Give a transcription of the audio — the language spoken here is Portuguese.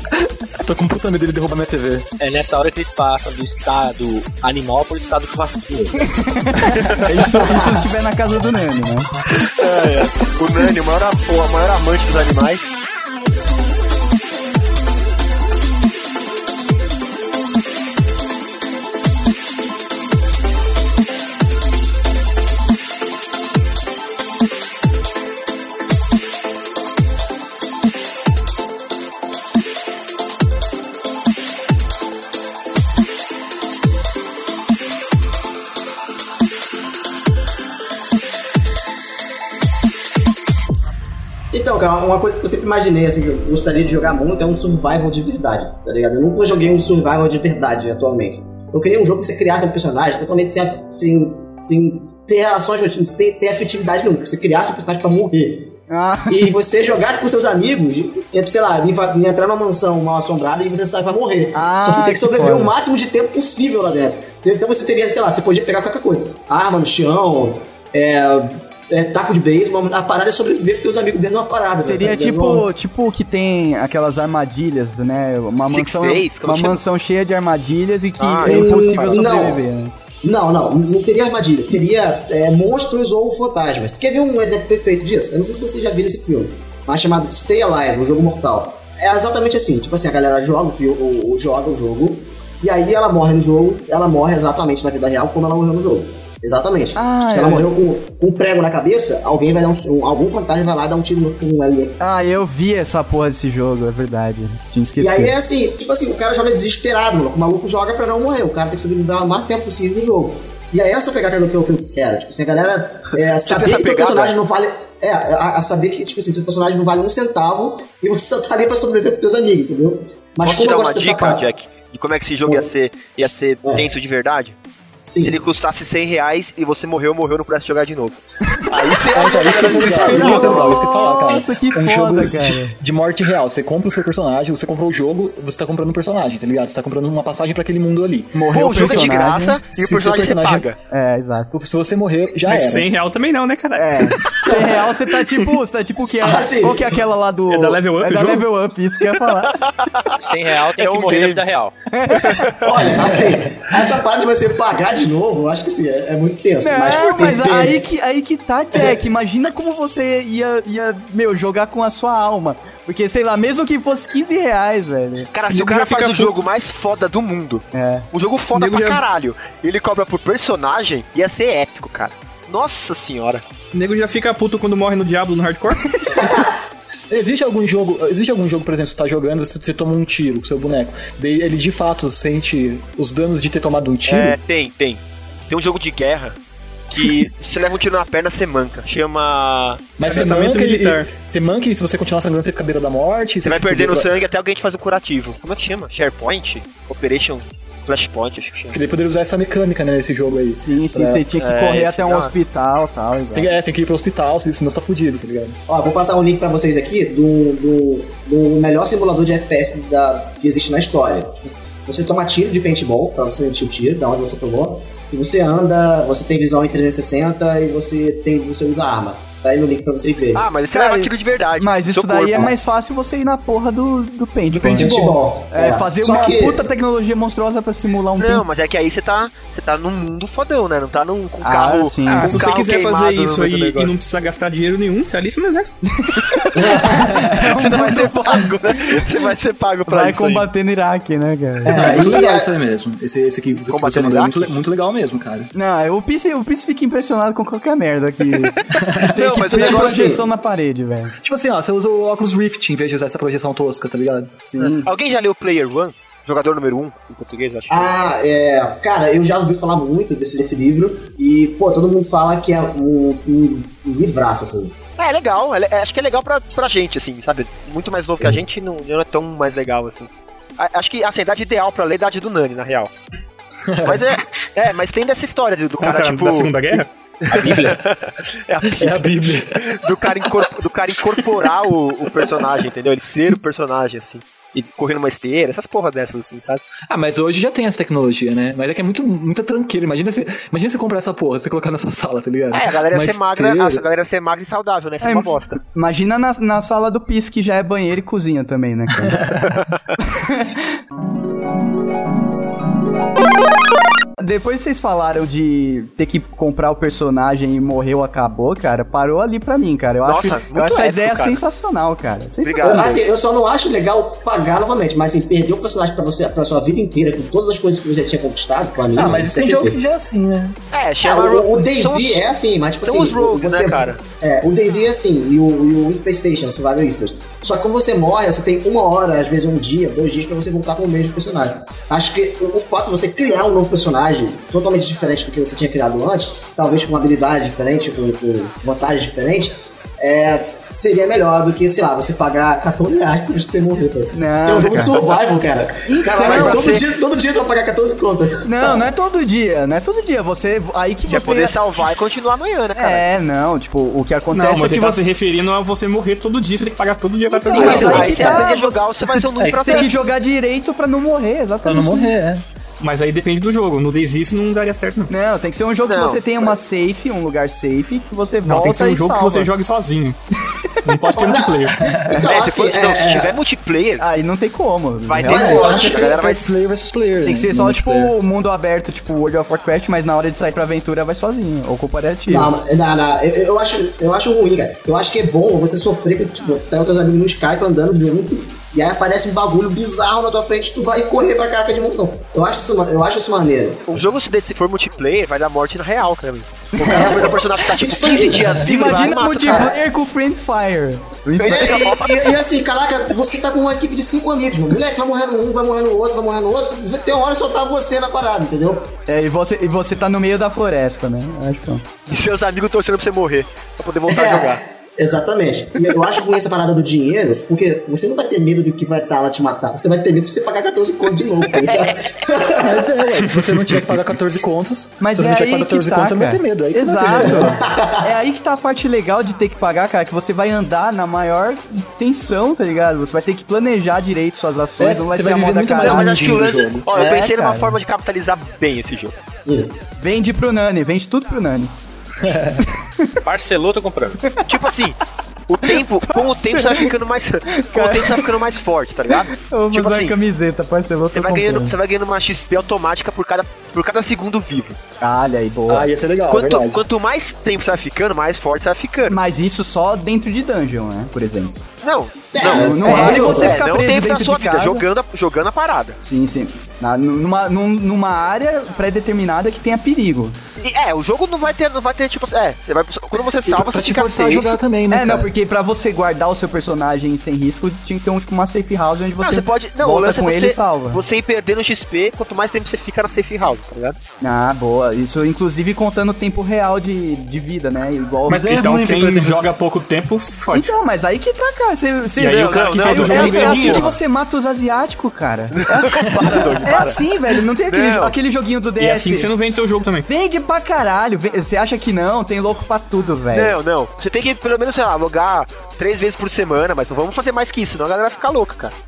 Tô com puta medo dele derrubar minha TV. É nessa hora que eles passam do estado animal pro estado churrasquinho. É isso, isso se estiver na casa do Nani, né? O Nani, o maior, o maior amante dos animais. Então, cara, uma coisa que eu sempre imaginei, assim, que eu gostaria de jogar muito é um survival de verdade, tá ligado? Eu nunca joguei um survival de verdade atualmente. Eu queria um jogo que você criasse um personagem totalmente sem, a- sem, sem ter relações, com o time, sem ter afetividade nenhuma, que você criasse um personagem pra morrer. Ah, E você jogasse com seus amigos, e, sei lá, inva- entrar numa mansão mal assombrada e você sai pra morrer. Ah, Só você tem que que sobreviver foda. o máximo de tempo possível lá dentro. Então você teria, sei lá, você podia pegar qualquer coisa. Arma no chão, é, é, taco de beisebol, a parada é sobreviver com seus amigos dentro de uma parada. né, Seria sabe? Dentro de tipo, uma- tipo que tem aquelas armadilhas, né? Uma Six mansão, Days, como uma chama? mansão cheia de armadilhas e que Ah, é eu- impossível não. sobreviver. Né? Não, não, não teria armadilha. Teria é, monstros ou fantasmas. Quer ver um exemplo perfeito disso? Eu não sei se vocês já viram esse filme, mas chamado Stay Alive, o jogo mortal. É exatamente assim, tipo assim, a galera joga o, fi- o- o- joga o jogo, e aí ela morre no jogo, ela morre exatamente na vida real como ela morreu no jogo. Exatamente. Ah, Tipo, se é. ela morreu com, com um prego na cabeça, alguém vai dar um, um- algum fantasma vai lá dar um tiro com ela. e- Ah, eu vi essa porra desse jogo, é verdade. Tinha E aí esquecido. é assim, tipo assim, o cara joga desesperado, mano. O maluco joga pra não morrer. O cara tem que sobreviver o mais tempo possível no jogo. E é essa pegada que eu, que eu- que eu quero. Tipo assim, a galera é, saber essa que o pegada? personagem não vale. É, a, a saber que, tipo assim, seu personagem não vale um centavo e você só tá ali pra sobreviver com teus amigos, entendeu? Mas Posso te como dar eu uma gosto dessa dica, parte. Jack? De como é que esse jogo ia ser, ia ser É. tenso de verdade? Sim. se ele custasse 100 reais e você morreu, morreu, não pudesse jogar de novo. Aí É, você isso que é legal, isso que é legal, isso que eu ia falar, cara. Nossa, que é um foda, jogo de- cara. De, morte real. Você compra o seu personagem, você comprou o jogo, você tá comprando um personagem, tá ligado? Você tá comprando uma passagem pra aquele mundo ali. Pô, o jogo é de graça e se o seu personagem, você paga. É, exato. Se você morrer, já Mas era. 100 real também não, né, cara? É, sem real você tá tipo, você tá tipo que é, Ah, sim. qual que é aquela lá do... É da Level Up É o da jogo? Level Up, isso que eu ia falar. 100 real tem É que um morrer na vida deles. real. Olha, assim, essa parte de você pagar de novo, eu acho que sim, é, é muito tenso. mas por Não, mas ter- aí que, aí que tá, Jack. Imagina como você ia, ia, meu, jogar com a sua alma. Porque, sei lá, mesmo que fosse 15 reais, velho. Cara, se Nego o cara já fica faz o puto. jogo mais foda do mundo, É. um jogo foda Nego pra já- caralho, e ele cobra por personagem, ia ser épico, cara. Nossa senhora. O nego já fica puto quando morre no Diablo no hardcore. Existe algum jogo, existe algum jogo, por exemplo, você tá jogando, você, você toma um tiro com seu boneco. Daí ele de fato sente os danos de ter tomado um tiro. É, tem, tem. Tem um jogo de guerra que se você leva um tiro na perna, você manca. Chama. mas você Tratamento manca, ele, militar. você manca e se você continuar sangrando, você fica à beira da morte. Você vai se fuder perdendo pra- sangue até alguém te faz um curativo. Como é que chama? SharePoint? Operation Flashpoint, acho que chama. Porque ele poderia usar essa mecânica, né, nesse jogo aí. Sim, sim, Pra- você tinha que É, correr esse até um cara. hospital e tal. exato. Tem, é, tem que ir pro hospital, senão você tá fudido, tá ligado? Ó, vou passar um link pra vocês aqui do, do, do melhor simulador de FPS da, que existe na história. Você toma tiro de paintball, pra você sentir o tiro, da onde você tomou, e você anda, você tem visão em 360 e você, tem, você usa arma. Tá aí no link pra vocês verem. Ah, mas você Cara, leva tiro de verdade. Mas Seu isso daí corpo. é mais fácil você ir na porra do, do paintball. Então, Paintball. É, fazer Só uma que- puta tecnologia monstruosa pra simular um Não, mas é que aí você tá, você tá num mundo fodão, né? Não tá num com Ah, carro. sim. com Ah, se você carro quiser queimado fazer no isso meio do aí e negócio. não precisar gastar dinheiro nenhum, você alifa no exército. um Você não vai ser pago, né? Você vai ser pago pra Vai isso. aí. combater no Iraque, né, cara? É, muito e- legal isso aí mesmo. Esse, esse aqui que Combate você mandou é Iraque? muito, le- muito legal mesmo, cara. Não, o Pisse, o Pisse fica impressionado com qualquer merda que tem Não, que mas o ter negócio é projeção na parede, velho. Tipo assim, ó, você usa o óculos Rift em vez de usar essa projeção tosca, tá ligado? Sim. Alguém já leu Player One? Jogador número 1, um, em português, eu acho. Ah, é. Cara, eu já ouvi falar muito desse, desse livro e, pô, todo mundo fala que é um, um, um livraço, assim. É, é legal. é le- é, acho que é legal pra, pra gente, assim, sabe? Muito mais novo que a gente, não, não é tão mais legal, assim. A- acho que assim, a idade ideal pra ler é a idade do Nani, na real. Mas é, é, mas tem dessa história do, do Como cara, tá, tipo. da Segunda Guerra. É a Bíblia. Do cara, incorpor- do cara incorporar o, o personagem, entendeu? Ele ser o personagem, assim. E correr numa esteira, essas porra dessas, assim, sabe? Ah, mas hoje já tem essa tecnologia, né? Mas é que é muito, muita tranqueira. Imagina você, imagina você comprar essa porra, você colocar na sua sala, tá ligado? É, a galera ia Mas ser magra, ter- a galera ia ser magra e saudável, né? Isso é uma bosta. Imagina na, na sala do Pisse, que já é banheiro e cozinha também, né, cara? Depois vocês falaram de ter que comprar o personagem e morreu, acabou, cara. Parou ali pra mim, cara. Eu Nossa, acho muito eu acho essa épico, ideia é cara. sensacional, cara. Sensacional. Obrigado. Assim, eu só não acho legal pagar novamente, mas assim, perder o personagem pra você pra sua vida inteira, com todas as coisas que você já tinha conquistado, pra mim. Ah, mas isso é tem jogo que perfeito. já é assim, né? É, Ah, chama. o, o são DayZ os- é assim, mas tipo são assim. os rogues, você- né, cara? É, o DayZ é assim, e o, e o Infestation, o Survival Easters. Só que quando você morre, você tem uma hora, às vezes um dia, dois dias, pra você voltar com o mesmo personagem. Acho que o, o fato de você criar um novo personagem totalmente diferente do que você tinha criado antes, talvez com uma habilidade diferente, com, com vantagens diferentes, é, seria melhor do que, sei lá, você pagar 14 reais por que você morreu. Cara. Não, Tem um jogo cara. de survival, cara. Cara, mas mas todo, Então, você- dia, todo dia tu vai pagar 14 contas. Não, não é todo dia, não é todo dia. Você. Aí que Você você. ia poder salvar e continuar amanhã, né, cara? É, não, tipo, o que Não, acontece mas é que você tá você. se referindo a você morrer todo dia, você tem que pagar todo dia pra Sim, todo Aí mas você aí vai- que você tá, aprender a você- jogar, você vai ser um noob pra Você tem que sempre. jogar direito pra não morrer, Pra não exatamente. morrer, é. Mas aí depende do jogo. No Days isso não daria certo, não. Não, tem que ser um jogo Não. que você tenha uma safe, um lugar safe, que você Não, volta tem que ser um e jogo que salva. você jogue sozinho. Não pode ter multiplayer. Então, É, se, assim, for- é, não, se é, tiver multiplayer, Aí não tem como. vai ter realmente. mas eu acho morte. A que é galera vai. Player versus player. Tem que né? ser só, No tipo, multiplayer. o mundo aberto, tipo World of Warcraft, mas na hora de sair pra aventura vai sozinho, ou comparativo. Não, não, não. Eu, eu acho, eu acho ruim, cara. Eu acho que é bom você sofrer com, tipo, tá com teus amigos no Skype andando junto, e aí aparece um bagulho bizarro na tua frente, tu vai correr pra caraca de montão. Eu acho isso, ma- eu acho isso maneiro. Um jogo se desse for multiplayer, vai dar morte na real, cara. O cara vai ver o personagem que tá tipo Tipo 15 assim, dias vivo, vai Imagina matar o cara. multiplayer com Friend Fire. E, e- e- e assim, caraca, você tá com uma equipe de cinco amigos, mano. Moleque, vai morrer no um, vai morrer no outro, vai morrer no outro. Tem uma hora que só tá você na parada, entendeu? É, e você, e você tá no meio da floresta, né? Acho que não. É. E seus amigos torcendo pra você morrer, pra poder voltar a jogar. Exatamente. E eu acho ruim essa parada do dinheiro, porque você não vai ter medo do que vai estar lá te matar. Você vai ter medo de você pagar 14 conto de novo. tá ligado? Mas é, ué, se você não tiver que pagar 14 contos, Mas se você é não tiver aí que pagar que 14 tá, contos, você não vai cara. ter medo. Aí que você vai ter Exato. medo. né? É aí que tá a parte legal de ter que pagar, cara, que você vai andar na maior tensão, tá ligado? Você vai ter que planejar direito suas ações, É, não vai você ser a vai viver moda muito mais Mas, caralho. mas acho que o lance. Ó, eu É, pensei numa cara. forma de capitalizar bem esse jogo. Vende pro Nani, vende tudo pro Nani. Parcelou, tô comprando. Tipo assim, o tempo, com o tempo você vai ficando mais. Com o tempo você vai ficando mais forte, tá ligado? Eu vou Tipo usar assim, a camiseta, parcelou você seu vai, ganhando, você vai ganhando uma XP automática por cada, por cada segundo vivo. Olha aí, boa. Ah, ia ser legal, é Quanto, verdade. quanto mais tempo você vai ficando, mais forte você vai ficando. Mas isso só dentro de dungeon, né? Por exemplo. Não, É, não, não é, vale você ficar não preso tempo da dentro sua de vida, casa. jogando, a- jogando a parada. Sim, sim. Na- numa, num- numa área pré-determinada que tenha perigo. E, é, o jogo não vai ter, não vai ter, tipo, é, você vai, quando você salva, você Pra te fica forçar a safe. jogar também, né? É, não, cara? porque pra você guardar o seu personagem sem risco, tinha que ter um, tipo, uma safe house onde Não, você, você pode. Não, o volta lance é com você, ele e salva. você ir perdendo XP, quanto mais tempo você fica na safe house, tá ligado? Ah, boa. Isso, inclusive, contando o tempo real de, de vida, né? Igual... Mas é Então ruim, quem por exemplo, joga pouco tempo se fode. Então, mas aí que tá, cara. Você, você E aí o cara que faz é, o jogo é, não ganha assim dinheiro. que você mata os asiáticos, cara. É, assim, velho. Não tem aquele, Então, Não. aquele joguinho do DS. E é assim que você não vende seu jogo também. Vende pra caralho. Ve- Você acha que não? Tem louco pra tudo, velho. Não, não. Você tem que, pelo menos, sei lá, logar três vezes por semana, mas não vamos fazer mais que isso, senão a galera fica louca, cara.